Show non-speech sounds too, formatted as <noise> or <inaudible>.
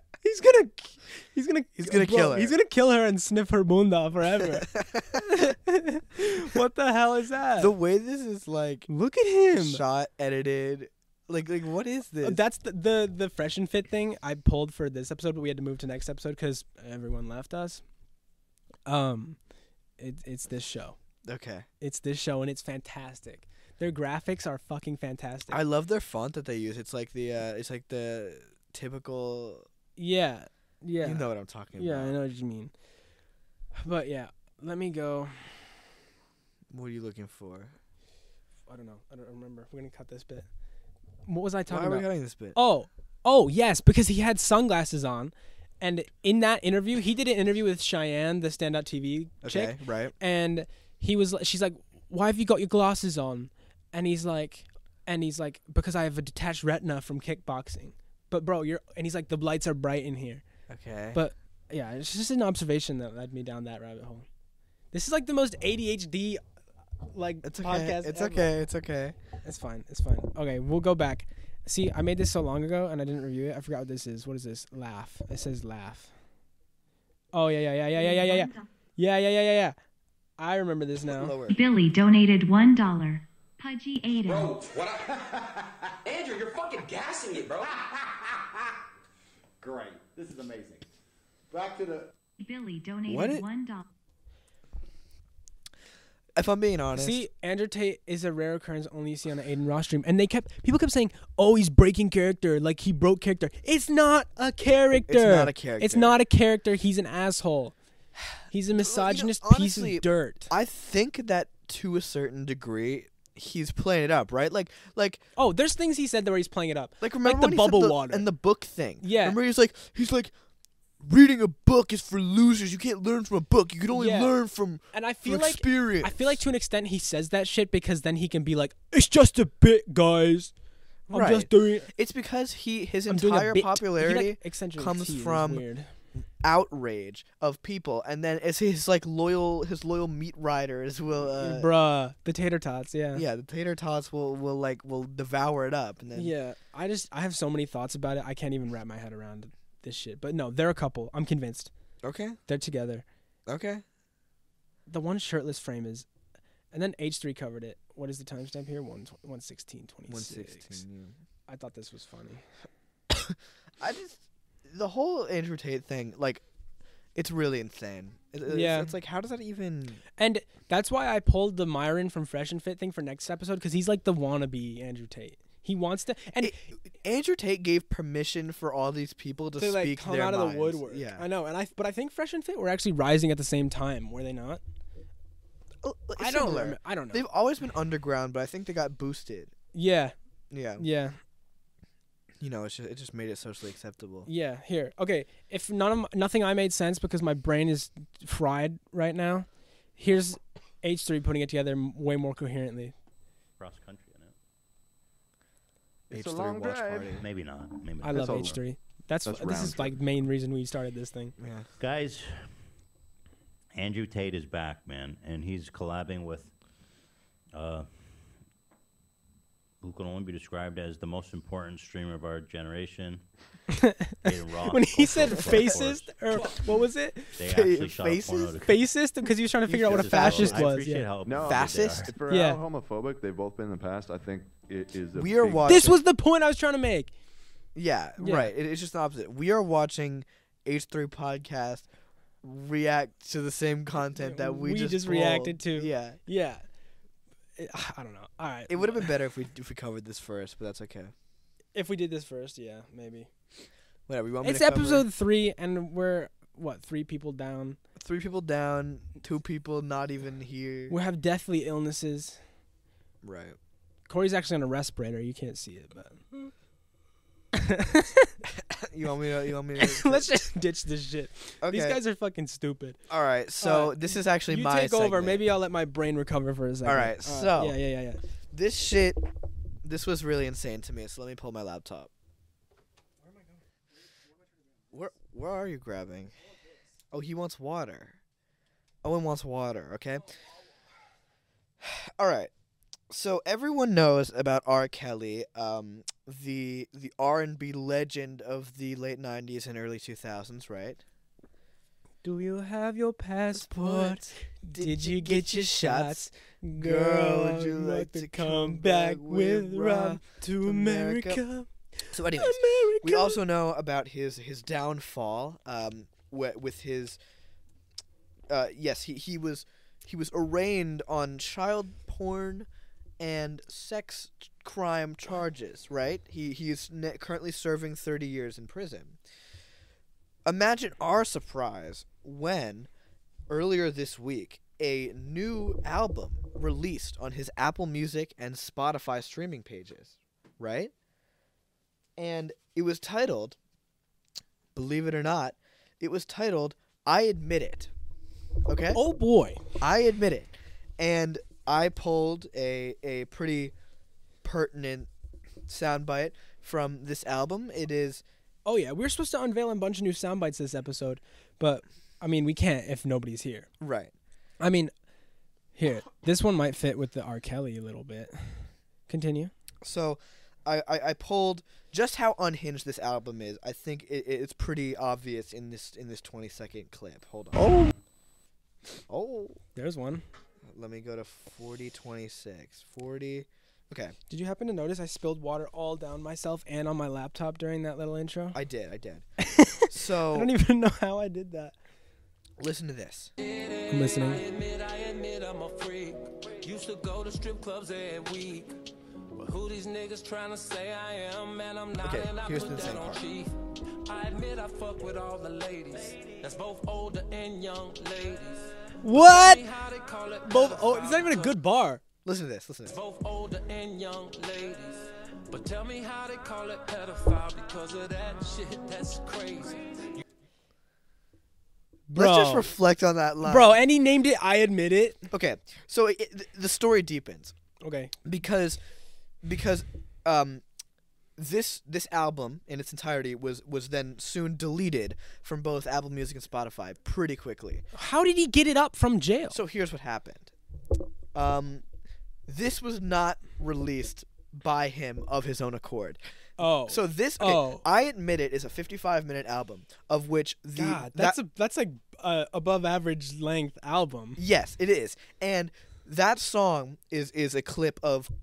he's gonna he's gonna He's gonna kill her. he's gonna kill her and sniff her bunda <laughs> forever <laughs> what the hell is that The way this is like uh, look at him shot, edited, like like what is this? Uh, That's the, the the fresh and fit thing I pulled for this episode, but we had to move to next episode because everyone left us. Um, it, it's this show. okay. It's this show, and it's fantastic. Their graphics are fucking fantastic. I love their font that they use. It's like the uh, it's like the typical. yeah, yeah, You know what I'm talking yeah. about. I know what you mean. But yeah, let me go. What are you looking for? I don't know. I don't remember. We're gonna cut this bit. What was I Why talking are we about? cutting this bit? Oh, oh yes, because he had sunglasses on, and in that interview, he did an interview with Cheyenne, the standout TV chick, okay. Right. and he was. li- She's like, "Why have you got your glasses on?" And he's like, "And he's like, because I have a detached retina from kickboxing." But bro, you're. And he's like, "The lights are bright in here." Okay. But yeah, it's just an observation that led me down that rabbit hole. This is like the most ADHD, like it's okay. podcast. it's ever. okay. It's okay. It's fine. It's fine. Okay, we'll go back. See, I made this so long ago and I didn't review it. I forgot what this is. What is this? Laugh. It says laugh. Oh yeah yeah yeah yeah yeah yeah yeah yeah yeah yeah yeah yeah yeah. I remember this now. Lower. Billy donated one dollar. Pudgy ate it. Bro, what? I, Andrew, you're fucking gassing it, bro. Great. This is amazing. Back to the Billy donated What it- one dollar. if I'm being honest. See, Andrew Tate is a rare occurrence only you see on the Aiden Ross stream, and they kept people kept saying, "Oh, he's breaking character, like he broke character." It's not a character. not a character. It's not a character. He's an asshole. He's a misogynist piece honestly, of dirt. I think that to a certain degree, he's playing it up, right? Like, like, Oh, there's things he said where he's playing it up, like. Remember the when he said bubble the- water. and the book thing? Yeah. Remember he's like, he's like, reading a book is for losers. You can't learn from a book. You can only Yeah. learn from and I from feel like experience. I feel like to an extent he says that shit because then he can be like, "It's just a bit, guys. I'm Right. just doing." it's because he his I'm doing a entire bit. He, like, popularity accentuates comes he, it's from weird. outrage of people, and then it's his like loyal his loyal meat riders will. Uh, bruh the tater tots. Yeah. yeah, the tater tots will, will like will devour it up, and then Yeah, I just I have so many thoughts about it. I can't even wrap my head around this shit. But no, they're a couple. I'm convinced okay, they're together. okay, The one shirtless frame is, and then H three covered it. What is the timestamp here? One one sixteen twenty one six. sixteen. I thought this was funny. I just the whole Andrew Tate thing, like, it's really insane. It- it's- Yeah. it's like how does that even? And that's why I pulled the Myron from Fresh and Fit thing for next episode because he's like the wannabe Andrew Tate. He wants to, and It- Andrew Tate gave permission for all these people to they like speak come their out of minds. the woodwork. Yeah, I know. And I but I think Fresh and Fit were actually rising at the same time, were they not? L- l- I don't. similar. remem- I don't know. They've always been underground, but I think they got boosted. yeah, Yeah, yeah. you know, it's just, it just made it socially acceptable. Yeah, here. Okay, if none of nothing I made sense because my brain is fried right now. Here's H3 putting it together m- way more coherently. Cross country, I know. H three watch party. Maybe not. Maybe not. I love all- H3. That's, that's this round is like main reason we started this thing. Yeah, Guys, Andrew Tate is back, man, and he's collabing with uh, who can only be described as the most important streamer of our generation. David Roth, When he also said a porn fascist artist. or what was it? they fa- actually shot a porno fascist? to- Fascist because he was trying to figure out what a Just how- fascist I was. appreciate Yeah. how No, Fascist? For Yeah. how homophobic they've both been in the past, I think it is. A We are big- watching. This was the point I was trying to make. Yeah, Yeah. right. It, it's just the opposite. We are watching H3 podcast react to the same content that we, We just just pulled. reacted to. Yeah, Yeah. It- <sighs> I don't know. All right. it would have been better if we if we covered this first, but that's okay. if we did this first. Yeah, maybe. Whatever. You want me It's to cover episode three, and we're what three people down. three people down, two people not even here. We have deathly illnesses. Right. Corey's actually on a respirator. You can't see it, <laughs> but You want me to? You want <laughs> me to? let's just ditch this shit. Okay. These guys are fucking stupid. All right. So Uh, this is actually you my. take over. segment. Maybe I'll let my brain recover for a second. right, Uh, so- yeah, yeah, yeah, yeah. this shit. This was really insane to me. So let me pull my laptop. Where where are you grabbing? Oh, he wants water. Owen wants water. Okay. <sighs> All right. So everyone knows about R. Kelly, um, the the R and B legend of the late '90s and early 2000s, right? Do you have your passport? Did you get your shots? Girl, would you like to come back with Rob to America? America? So, anyways, America. we also know about his his downfall. Um, wh- with his, uh, yes, he he was he was arraigned on child porn and sex ch- crime charges. Right? He he is ne- currently serving thirty years in prison. Imagine our surprise when earlier this week a new album released on his Apple Music and Spotify streaming pages, right? And it was titled, believe it or not, it was titled I Admit It. Okay? Oh boy. I admit it. And I pulled a a pretty pertinent soundbite from this album. It is Oh yeah, we were supposed to unveil a bunch of new sound bites this episode, but I mean we can't if nobody's here. right. I mean, here this one might fit with the R. Kelly a little bit. Continue. So I, I, I pulled just how unhinged this album is. I think it, it- it's pretty obvious in this in this 20 second clip. Hold on. Oh. Oh. There's one. Let me go to 4026. 40. Okay. Did you happen to notice I spilled water all down myself and on my <laughs> laptop during that little intro? I did. I did. I <laughs> So don't even know how I did that. Listen to this. I'm listening. Used to go to strip clubs every week. But who these niggas trying to say I am, and I'm not, Okay, and I here's put the that same on part. chief. I admit I fuck with all the ladies. That's both older and young ladies. What? Both. Oh, it's not even a good bar. Listen to this. Listen to this. Both older and young ladies. But tell me how they call it pedophile because of that shit. That's crazy. Let's just Bro. reflect on that line. Bro, and he named it. I admit it. Okay, so it, th- the story deepens. Okay. Because, because, um, this this album in its entirety was was then soon deleted from both Apple Music and Spotify pretty quickly. How did he get it up from jail? So here's what happened. Um, this was not released by him of his own accord. Oh. So this, okay, Oh. I admit it, is a 55 minute album of which the God, that- that's a that's like uh, above average length album. Yes, it is. And that song is is a clip of